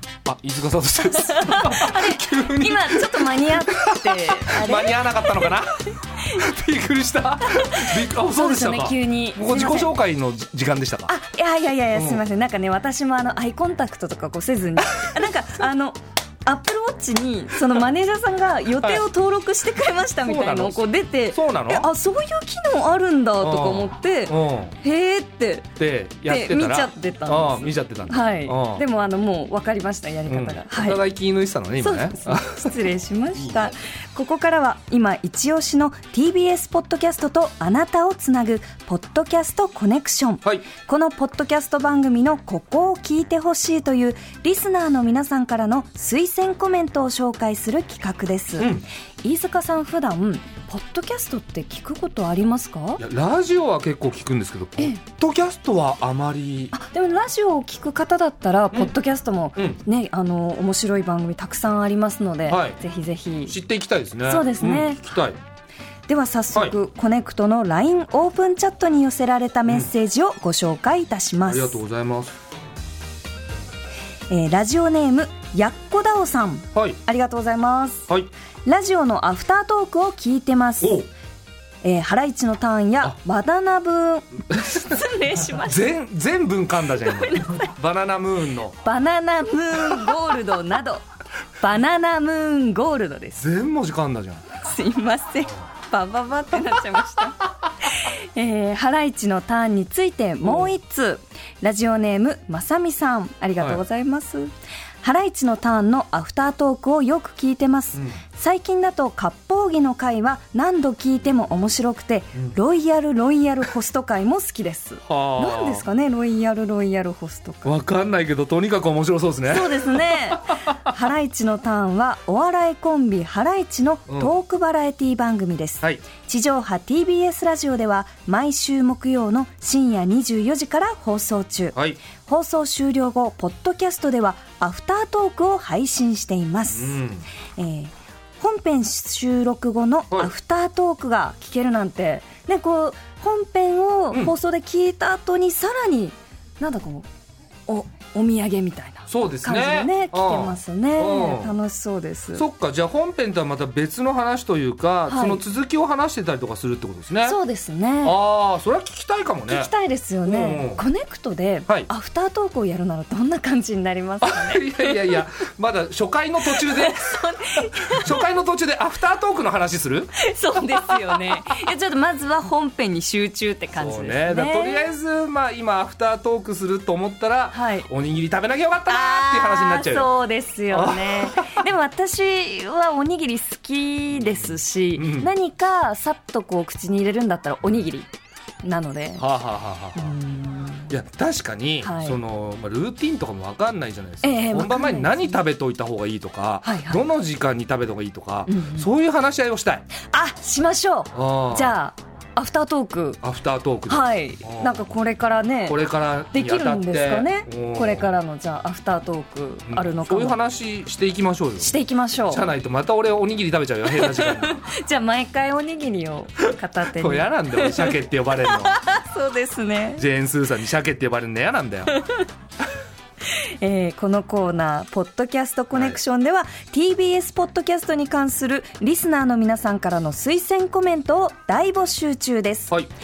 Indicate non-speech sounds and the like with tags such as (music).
あ、飯塚聡です急に今ちょっと間に合って (laughs) あれ間に合わなかったのか (laughs) なびっくりしたびっくあそうでしたねか急にここ自己すいません紹介のじ時間でしたかあいやいやいやうんすみませんなんかね私もあのアイコンタクトとかこうせずにあなんかあのアップルウォッチにそのマネージャーさんが予定を登録してくれましたみたいなのをこう出てそうなのえあそういう機能あるんだとか思ってうんへーってでやってたら見ちゃってたんですうん見ちゃってたんだはいうんでもあのもう分かりましたやりうん方おが、はい互い気抜いてたのね今そうねですね (laughs) 失礼しましいたここからは今一押しの TBS ポッドキャストとあなたをつなぐ「ポッドキャストコネクション」はいこのポッドキャスト番組のここを聞いてほしいというリスナーの皆さんからの推薦コメントを紹介する企画です、うん飯塚さん普段ポッドキャストって聞くことありますかいやラジオは結構聞くんですけどポええッドキャストはあまりあでもラジオを聞く方だったら、ポッドキャストもうんねあの面白い番組たくさんありますので、はいぜひぜひ知っていきたいですねそうですねん聞きたいでは早速、コネクトの LINE オープンチャットに寄せられたメッセージをご紹介いたしあます、りがとうございますえーラジオネームやっこだおさんはいありがとうございますはいラジオのアフタートークを聞いてますおえー、ハライチのターンやバナナブーン失礼しまし全全文噛んだじゃん今バナナムーンのたバナナムーンゴールドなどバナナムーンゴールドです全文字噛んだじゃんすいません。バババってなっちゃいま (laughs) した。えー、ハライチのターンについてもう一通。ラジオネーム、まさみさん。ありがとうございます。ハライチのターンのアフタートークをよく聞いてます。うん最近だと割烹着の回は何度聞いても面白くて、ロイヤルロイヤルホスト回も好きです。は何ですかね、ロイヤルロイヤルホスト回。わかんないけどとにかく面白そうですねそうですね。 (laughs) ハライチのターンはお笑いコンビハライチのトークバラエティ番組です。はい地上波 TBS ラジオでは毎週木曜の深夜24時から放送中、はい放送終了後ポッドキャストではアフタートークを配信していまうす、んえー本編収録後のはいアフタートークが聞けるなんて、ねこう本編を放送で聞いた後にさらに、なんだこうおお土産みたいなそうです感ねじでね聞けまうすねうん楽しそうですんそっかじゃあ本編とはまた別の話というはか、いその続きを話してたりとかするってことですねそうですねああそれは聞きたいかもね聞きたいですようんね、うんコネクトではいアフタートークをやるならどんな感じになりますか、 (laughs) いやいやいやまだ初回の途中で初回の途中でアフタートークの話する (laughs) そうですよねいやちょっとまずは本編に集中って感じですねだからとりあえず、まあ、今アフタートークすると思ったら、はいおにぎり食べなきゃよかったなーっていう話になっちあーゃうよそうですよ (laughs) ねでも私はおにぎり好きですし、うん何かさっとこう口に入れるんだったらおにぎりなのではあ、はあはあうはあんいや確かに、はいそのまあルーティンとかも分かんないじゃないですか、ええ本番前にわかんな何いですね食べといた方がいいとか、はいはいどの時間に食べた方がいいとか、うんうんそういう話し合いをしたいあしましょうあじゃあアフタートークあアフタートークで、はいあーなんかこれからねこれからでにきあたるっんてですかねうんこれからのじゃあアフタートークあるのかそうも、いう話していきましょうよしていきましょうじゃないとまた俺おにぎり食べちゃうよ変な時 (laughs) 間にじゃあ毎回おにぎりを片手 (laughs) こにれ嫌なんだよ俺鮭って呼ばれるのそうです (laughs) ね、ジェーン・スーさんに鮭って呼ばれるの嫌なん (laughs) だよえーこのコーナー「ポッドキャストコネクション」では、TBS ポッドキャストに関するリスナーの皆さんからの推薦コメントを大募集中ですはい